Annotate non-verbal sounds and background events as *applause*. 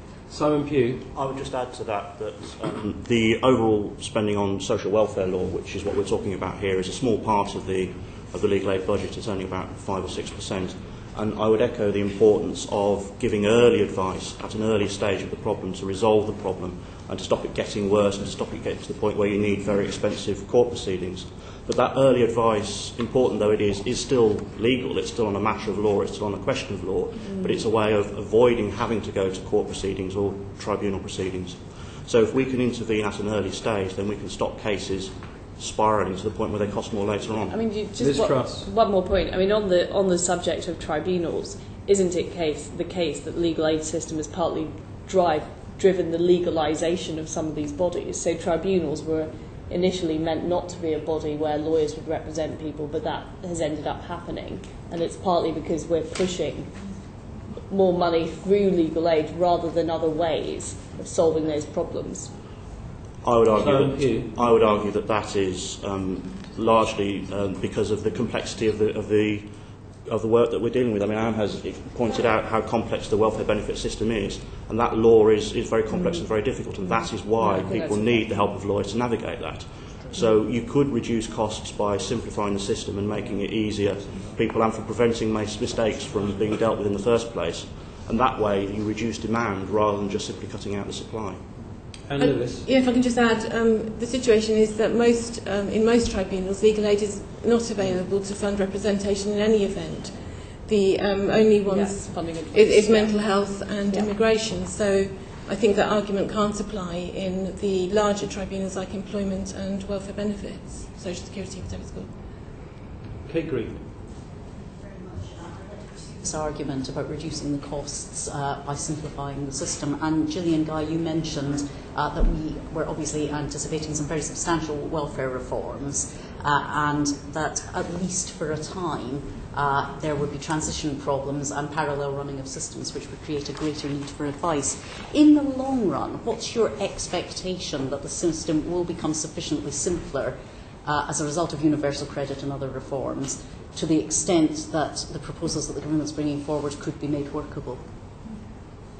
Simon Pugh. I would just add to that that um, *clears throat* the overall spending on social welfare law, which is what we're talking about here, is a small part of the of the legal aid budget. is only about five or six percent. And I would echo the importance of giving early advice at an early stage of the problem to resolve the problem and to stop it getting worse and to stop it getting to the point where you need very expensive court proceedings. But that early advice, important though it is, is still legal. It's still on a matter of law. It's still on a question of law. But it's a way of avoiding having to go to court proceedings or tribunal proceedings. So if we can intervene at an early stage, then we can stop cases spiralling to the point where they cost more later on. I mean, you- just Liz one, one more point. I mean, on the on the subject of tribunals, isn't it case the case that the legal aid system has partly drive driven the legalisation of some of these bodies? So tribunals were initially meant not to be a body where lawyers would represent people, but that has ended up happening, and it's partly because we're pushing more money through legal aid rather than other ways of solving those problems. I would argue that, I would argue that that is um, largely um, because of the complexity of the, of the of the work that we're dealing with. I mean, Anne has pointed out how complex the welfare benefit system is, and that law is, is very complex and very difficult, and that is why Yeah, people need the help of lawyers to navigate that. So you could reduce costs by simplifying the system and making it easier for people and for preventing mistakes from being dealt with in the first place. And that way you reduce demand rather than just simply cutting out the supply. Uh, Lewis. Yeah, if I can just add, um, the situation is that most, um, in most tribunals, legal aid is not available to fund representation in any event. The um, only ones funding is, is mental health and Yeah. immigration. So I think that argument can't apply in the larger tribunals like employment and welfare benefits, social security, whatever it's called. Kate Green. This argument about reducing the costs uh, by simplifying the system. And Gillian Guy, you mentioned uh, that we were obviously anticipating some very substantial welfare reforms uh, and that at least for a time uh, there would be transition problems and parallel running of systems which would create a greater need for advice. In the long run, what's your expectation that the system will become sufficiently simpler uh, as a result of universal credit and other reforms to the extent that the proposals that the government's bringing forward could be made workable?